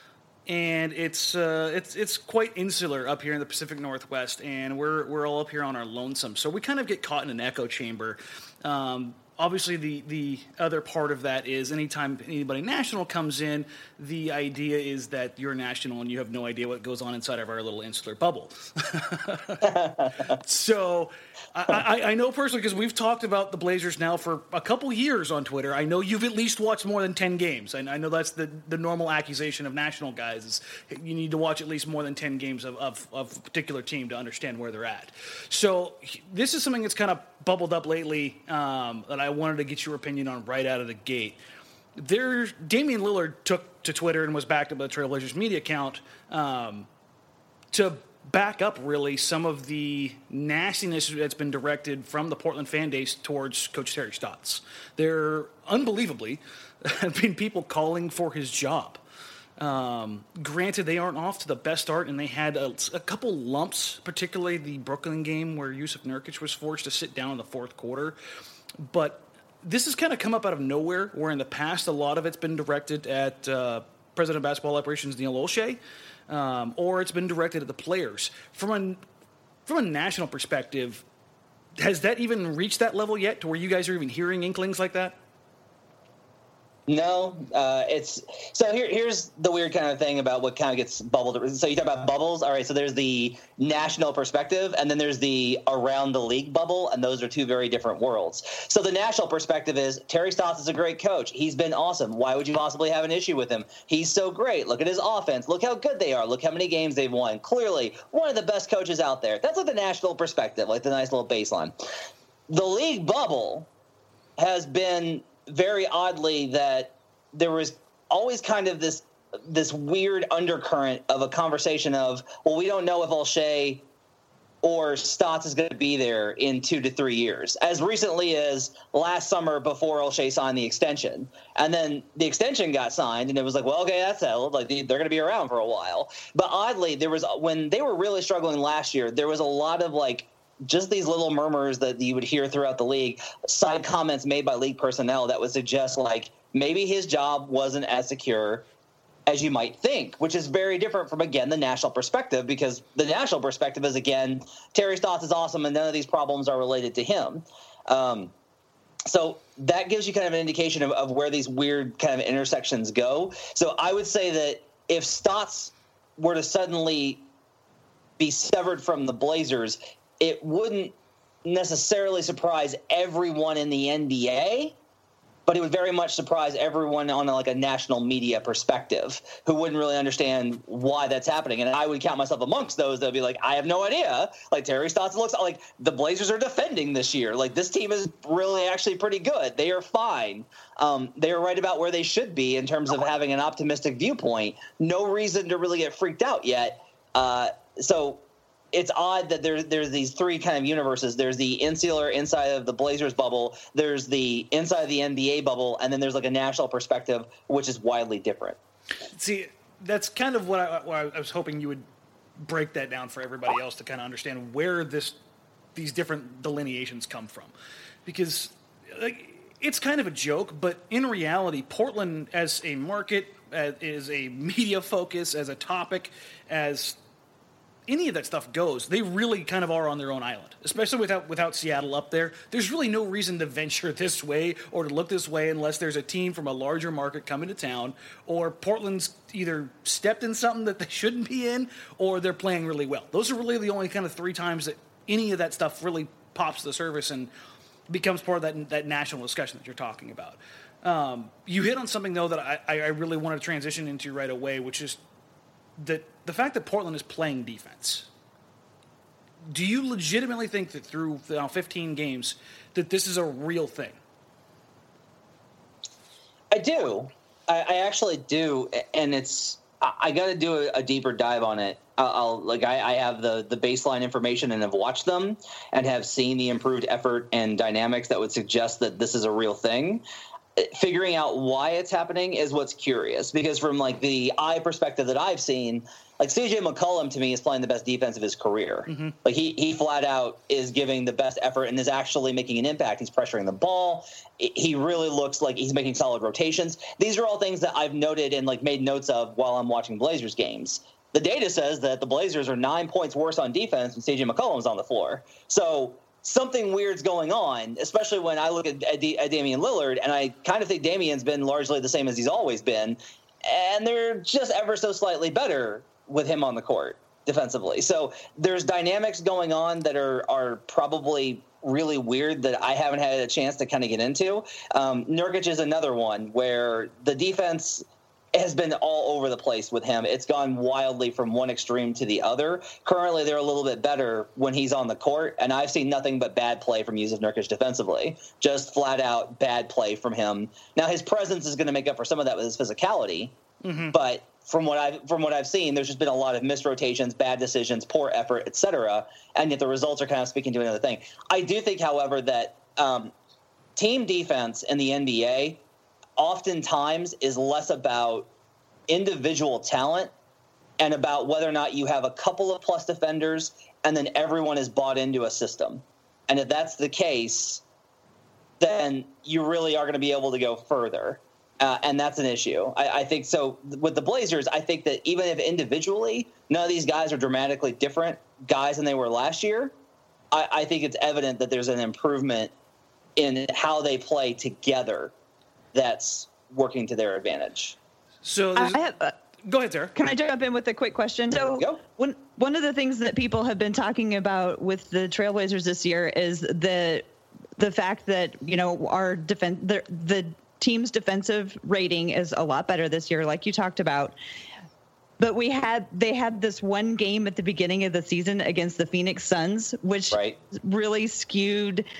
and it's uh, it's it's quite insular up here in the Pacific Northwest, and we're we're all up here on our lonesome. So we kind of get caught in an echo chamber. Obviously the the other part of that is anytime anybody national comes in the idea is that you're national and you have no idea what goes on inside of our little insular bubble. So I, I, I, know personally because we've talked about the blazers now for a couple years on twitter. I know you've at least watched more than 10 games. And i know that's the, the normal accusation of national guys is you need to watch at least more than 10 games of, of, of a particular team to understand where they're at. So this is something that's kind of bubbled up lately um, that I wanted to get your opinion on right out of the gate. There, Damian Lillard took to Twitter and was backed up by the Trailblazers media account um, to back up really some of the nastiness that's been directed from the Portland fan base towards Coach Terry Stotts. There, unbelievably, have been people calling for his job. Um, granted, they aren't off to the best start, and they had a, a, couple lumps, particularly the Brooklyn game where Jusuf Nurkic was forced to sit down in the fourth quarter. But this has kind of come up out of nowhere, where in the past a lot of it's been directed at uh, President of Basketball Operations Neil Olshey, um, or it's been directed at the players. From a from a national perspective, has that even reached that level yet, to where you guys are even hearing inklings like that? No, uh, it's so here. Here's the weird kind of thing about what kind of gets bubbled. So you talk about bubbles. All right. So there's the national perspective, and then there's the around the league bubble, and those are two very different worlds. So the national perspective is Terry Stotts is a great coach. He's been awesome. Why would you possibly have an issue with him? He's so great. Look at his offense. Look how good they are. Look how many games they've won. Clearly, one of the best coaches out there. That's like the national perspective, like the nice little baseline. The league bubble has been very oddly that there was always kind of this this weird undercurrent of a conversation of, well, we don't know if Olshey or Stotts is going to be there in two to three years, as recently as last summer before Olshey signed the extension. And then the extension got signed, and it was like, well, okay, that's settled. Like they're going to be around for a while. But oddly, there was when they were really struggling last year, there was a lot of like just these little murmurs that you would hear throughout the league, side comments made by league personnel that would suggest like maybe his job wasn't as secure as you might think, which is very different from again the national perspective because the national perspective is again Terry Stotts is awesome and none of these problems are related to him. Um, so that gives you kind of an indication of, of where these weird kind of intersections go. So I would say that if Stotts were to suddenly be severed from the Blazers, it wouldn't necessarily surprise everyone in the NBA, but it would very much surprise everyone on a, like a national media perspective who wouldn't really understand why that's happening. And I would count myself amongst those that would be like, I have no idea. Like Terry Stotts looks like the Blazers are defending this year. Like this team is really actually pretty good. They are fine. Um, they are right about where they should be in terms of having an optimistic viewpoint. No reason to really get freaked out yet. Uh, so it's odd that there's there's these three kind of universes. There's the insular inside of the Blazers bubble. There's the inside of the NBA bubble, and then there's like a national perspective, which is widely different. See, that's kind of what I, what I was hoping you would break that down for everybody else to kind of understand where this these different delineations come from, because like it's kind of a joke, but in reality, Portland as a market, as, as a media focus, as a topic, as any of that stuff goes, they really kind of are on their own island, especially without without Seattle up there. There's really no reason to venture this way or to look this way unless there's a team from a larger market coming to town, or Portland's either stepped in something that they shouldn't be in, or they're playing really well. Those are really the only kind of three times that any of that stuff really pops the surface and becomes part of that that national discussion that you're talking about. Um, you hit on something though that I, I really want to transition into right away, which is that the fact that Portland is playing defense. Do you legitimately think that through know, 15 games that this is a real thing? I do. I, I actually do, and it's I, I got to do a, a, deeper dive on it. I'll, I'll like I, I, have the the baseline information and have watched them and have seen the improved effort and dynamics that would suggest that this is a real thing figuring out why it's happening is what's curious because from like the eye perspective that I've seen, like CJ McCollum to me is playing the best defense of his career. Mm-hmm. Like he he flat out is giving the best effort and is actually making an impact. He's pressuring the ball. He really looks like he's making solid rotations. These are all things that I've noted and like made notes of while I'm watching Blazers games. The data says that the Blazers are nine points worse on defense when CJ McCollum's on the floor. So something weird's going on, especially when I look at, at, at Damian Lillard, and I kind of think Damian's been largely the same as he's always been, and they're just ever so slightly better with him on the court defensively. So there's dynamics going on that are are probably really weird that I haven't had a chance to kind of get into. Um, Nurkic is another one where the defense has been all over the place with him. It's gone wildly from one extreme to the other. Currently, they're a little bit better when he's on the court, and I've seen nothing but bad play from Jusuf Nurkic defensively. Just flat out bad play from him. Now, his presence is going to make up for some of that with his physicality, mm-hmm. but from what I've from what I've seen, there's just been a lot of missed rotations, bad decisions, poor effort, etc. And yet the results are kind of speaking to another thing. I do think, however, that um, team defense in the NBA oftentimes is less about individual talent and about whether or not you have a couple of plus defenders and then everyone is bought into a system. And if that's the case, then you really are going to be able to go further. Uh, and that's an issue. I, I, think so. With the Blazers, I think that even if individually none of these guys are dramatically different guys than they were last year, I, I think it's evident that there's an improvement in how they play together that's working to their advantage. So I have. Uh, go ahead, Sarah. Can I jump in with a quick question? So, one one of the things that people have been talking about with the Trailblazers this year is the the fact that you know our defense the, the team's defensive rating is a lot better this year, like you talked about. But we had they had this one game at the beginning of the season against the Phoenix Suns, which right. really skewed